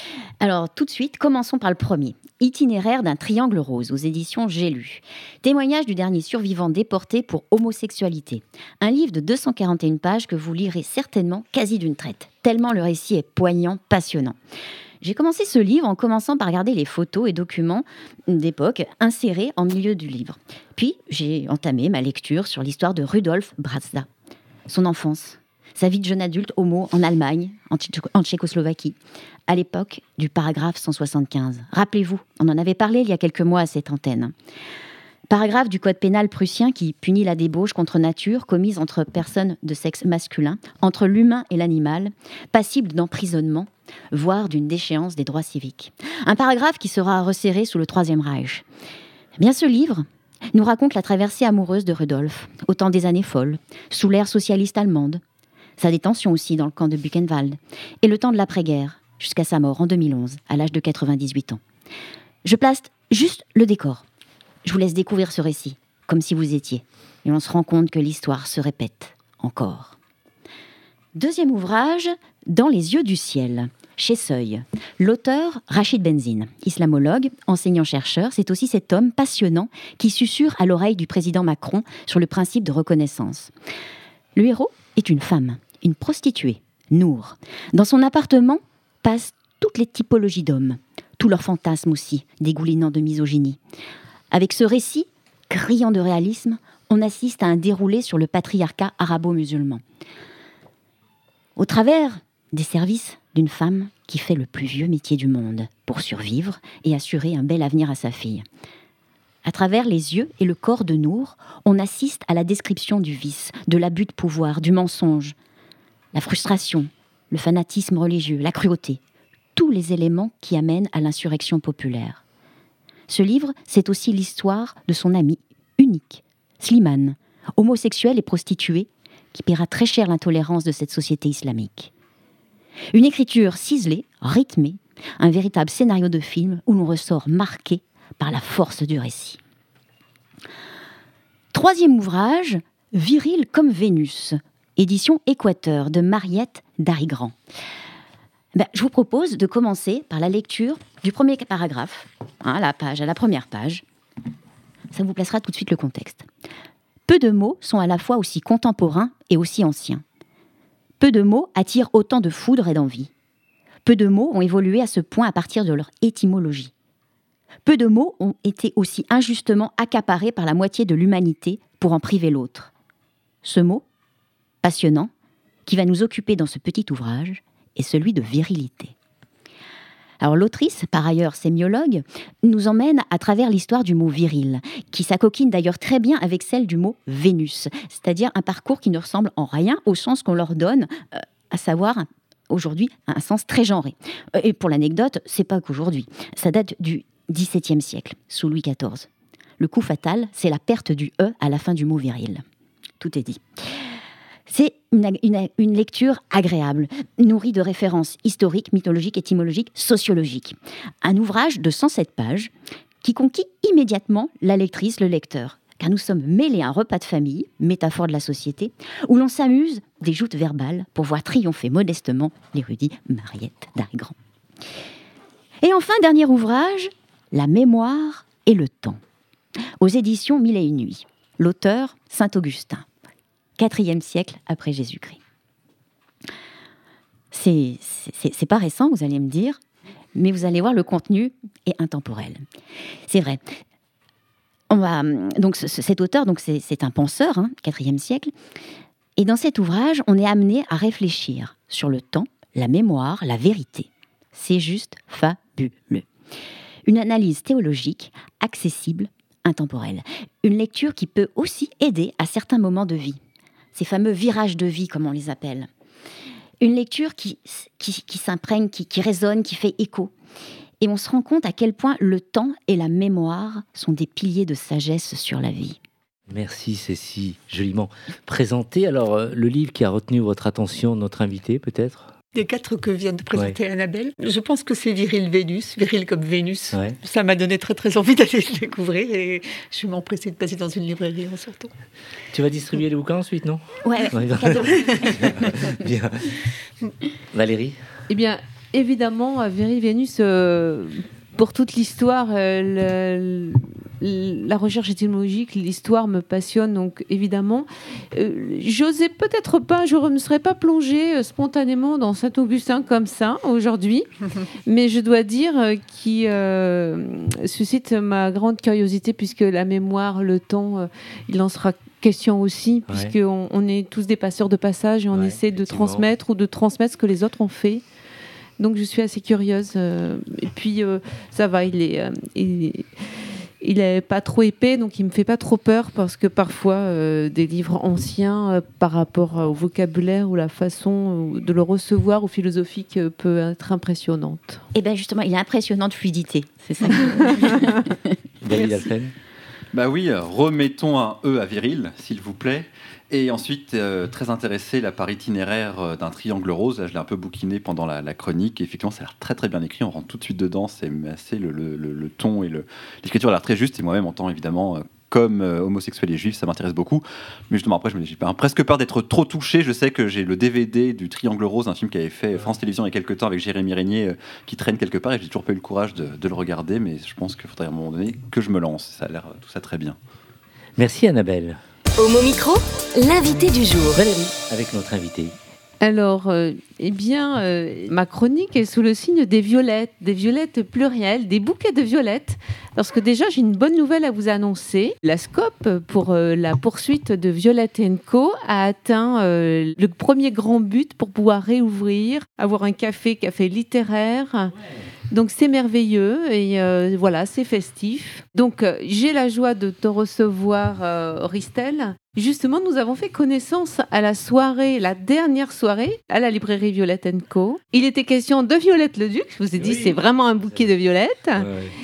Alors tout de suite, commençons par le premier. Itinéraire d'un triangle rose aux éditions J'ai lu. Témoignage du dernier survivant déporté pour homosexualité. Un livre de 241 pages que vous lirez certainement quasi d'une traite, tellement le récit est poignant, passionnant. J'ai commencé ce livre en commençant par regarder les photos et documents d'époque insérés en milieu du livre. Puis j'ai entamé ma lecture sur l'histoire de Rudolf Brazda, son enfance, sa vie de jeune adulte homo en Allemagne, en, en Tchécoslovaquie, à l'époque du paragraphe 175. Rappelez-vous, on en avait parlé il y a quelques mois à cette antenne. Paragraphe du code pénal prussien qui punit la débauche contre nature commise entre personnes de sexe masculin, entre l'humain et l'animal, passible d'emprisonnement, voire d'une déchéance des droits civiques. Un paragraphe qui sera resserré sous le Troisième Reich. Eh Bien ce livre nous raconte la traversée amoureuse de Rudolf, au temps des années folles, sous l'ère socialiste allemande, sa détention aussi dans le camp de Buchenwald, et le temps de l'après-guerre, jusqu'à sa mort en 2011, à l'âge de 98 ans. Je place juste le décor. Je vous laisse découvrir ce récit, comme si vous étiez, et on se rend compte que l'histoire se répète encore. Deuxième ouvrage, Dans les yeux du ciel, chez Seuil. L'auteur, Rachid Benzine, islamologue, enseignant-chercheur, c'est aussi cet homme passionnant qui susurre à l'oreille du président Macron sur le principe de reconnaissance. Le héros est une femme, une prostituée, Nour. Dans son appartement passent toutes les typologies d'hommes, tous leurs fantasmes aussi, dégoulinant de misogynie. Avec ce récit, criant de réalisme, on assiste à un déroulé sur le patriarcat arabo-musulman. Au travers des services d'une femme qui fait le plus vieux métier du monde pour survivre et assurer un bel avenir à sa fille. À travers les yeux et le corps de Nour, on assiste à la description du vice, de l'abus de pouvoir, du mensonge, la frustration, le fanatisme religieux, la cruauté, tous les éléments qui amènent à l'insurrection populaire. Ce livre, c'est aussi l'histoire de son ami unique, Slimane, homosexuel et prostitué, qui paiera très cher l'intolérance de cette société islamique. Une écriture ciselée, rythmée, un véritable scénario de film où l'on ressort marqué par la force du récit. Troisième ouvrage, Viril comme Vénus, édition Équateur de Mariette Darigrand. Ben, je vous propose de commencer par la lecture du premier paragraphe, hein, à la page, à la première page. Ça vous placera tout de suite le contexte. Peu de mots sont à la fois aussi contemporains et aussi anciens. Peu de mots attirent autant de foudre et d'envie. Peu de mots ont évolué à ce point à partir de leur étymologie. Peu de mots ont été aussi injustement accaparés par la moitié de l'humanité pour en priver l'autre. Ce mot, passionnant, qui va nous occuper dans ce petit ouvrage, est celui de virilité. Alors l'autrice, par ailleurs sémiologue, nous emmène à travers l'histoire du mot viril, qui s'acoquine d'ailleurs très bien avec celle du mot Vénus, c'est-à-dire un parcours qui ne ressemble en rien au sens qu'on leur donne, euh, à savoir aujourd'hui un sens très genré. Euh, Et pour l'anecdote, c'est pas qu'aujourd'hui. Ça date du XVIIe siècle, sous Louis XIV. Le coup fatal, c'est la perte du E à la fin du mot viril. Tout est dit. C'est une, lecture agréable, nourrie de références historiques, mythologiques, étymologiques, sociologiques. Un ouvrage de 107 pages qui conquit immédiatement la lectrice, le lecteur. Car nous sommes mêlés à un repas de famille, métaphore de la société, où l'on s'amuse des joutes verbales pour voir triompher modestement l'érudit Mariette d'Arigrand. Et enfin, dernier ouvrage, La mémoire et le temps, aux éditions Mille et une nuits. L'auteur, Saint Augustin, 4e siècle après Jésus-Christ. C'est pas récent, vous allez me dire, mais vous allez voir, le contenu est intemporel. C'est vrai. On va, donc ce- ce- cet auteur, c'est un penseur, hein, 4e siècle, et dans cet ouvrage, on est amené à réfléchir sur le temps, la mémoire, la vérité. C'est juste fabuleux. Une analyse théologique accessible, intemporelle. Une lecture qui peut aussi aider à certains moments de vie. Ces fameux virages de vie, comme on les appelle. Une lecture qui, qui, qui s'imprègne, qui, qui résonne, qui fait écho. Et on se rend compte à quel point le temps et la mémoire sont des piliers de sagesse sur la vie. Merci, c'est si joliment présenté. Alors, euh, le livre qui a retenu votre attention, notre invité, peut-être? Des quatre que vient de présenter Annabelle, je pense que c'est Viril Vénus, Viril comme Vénus. Ouais. Ça m'a donné très très envie d'aller le découvrir et je vais m'empresser de passer dans une librairie en sortant. Tu vas distribuer les bouquins ensuite, non? Ouais. Bien. Valérie? Eh bien, évidemment, euh, Véry Vénus, euh, pour toute l'histoire, euh, la recherche étymologique, l'histoire me passionne, donc évidemment. Euh, J'osais peut-être pas, je ne me serais pas plongée euh, spontanément dans Saint-Augustin comme ça aujourd'hui, mais je dois dire qu'il euh, suscite ma grande curiosité puisque la mémoire, le temps, il en sera question aussi, Ouais. puisqu'on on est tous des passeurs de passage et on Ouais, essaie de transmettre ou de transmettre ce que les autres ont fait. Donc je suis assez curieuse. euh, et puis euh, ça va, il est, euh, il, il est pas trop épais, donc il me fait pas trop peur parce que parfois euh, des livres anciens euh, par rapport au vocabulaire ou la façon euh, de le recevoir ou philosophique euh, peut être impressionnante. Et bien justement, il a impressionnante fluidité. C'est ça. Alphen Bah oui, remettons un E à viril, s'il vous plaît. Et ensuite, euh, très intéressé là, par itinéraire euh, d'un triangle rose. Là, je l'ai un peu bouquiné pendant la, la chronique. Et effectivement, ça a l'air très très bien écrit. On rentre tout de suite dedans. C'est assez le, ton et l'écriture a l'air très juste. Et moi-même, en tant évidemment, euh, comme homosexuel et juif, ça m'intéresse beaucoup. Mais justement, après, je me dis, j'ai pas- presque peur d'être trop touché. Je sais que j'ai le DVD du Triangle Rose, un film qui avait fait France Télévisions il y a quelques temps avec Jérémy Régnier, qui traîne quelque part. Et j'ai toujours pas eu le courage de, de le regarder. Mais je pense qu'il faudrait à un moment donné que je me lance. Ça a l'air tout ça très bien. Merci Annabelle. Homo Micro, l'invité du jour. Valérie, avec notre invité. Alors, euh, eh bien, euh, ma chronique est sous le signe des violettes, des violettes plurielles, des bouquets de violettes. Parce que déjà, j'ai une bonne nouvelle à vous annoncer. La SCOP, pour euh, la poursuite de Violette Co, a atteint euh, le premier grand but pour pouvoir réouvrir, avoir un café, café littéraire. Donc c'est merveilleux et euh, voilà, c'est festif. Donc euh, j'ai la joie de te recevoir, euh, Ristel. Justement, nous avons fait connaissance à la soirée, la dernière soirée, à la librairie Violette Co. Il était question de Violette le Duc. Je vous ai dit, c'est vraiment un bouquet de violettes.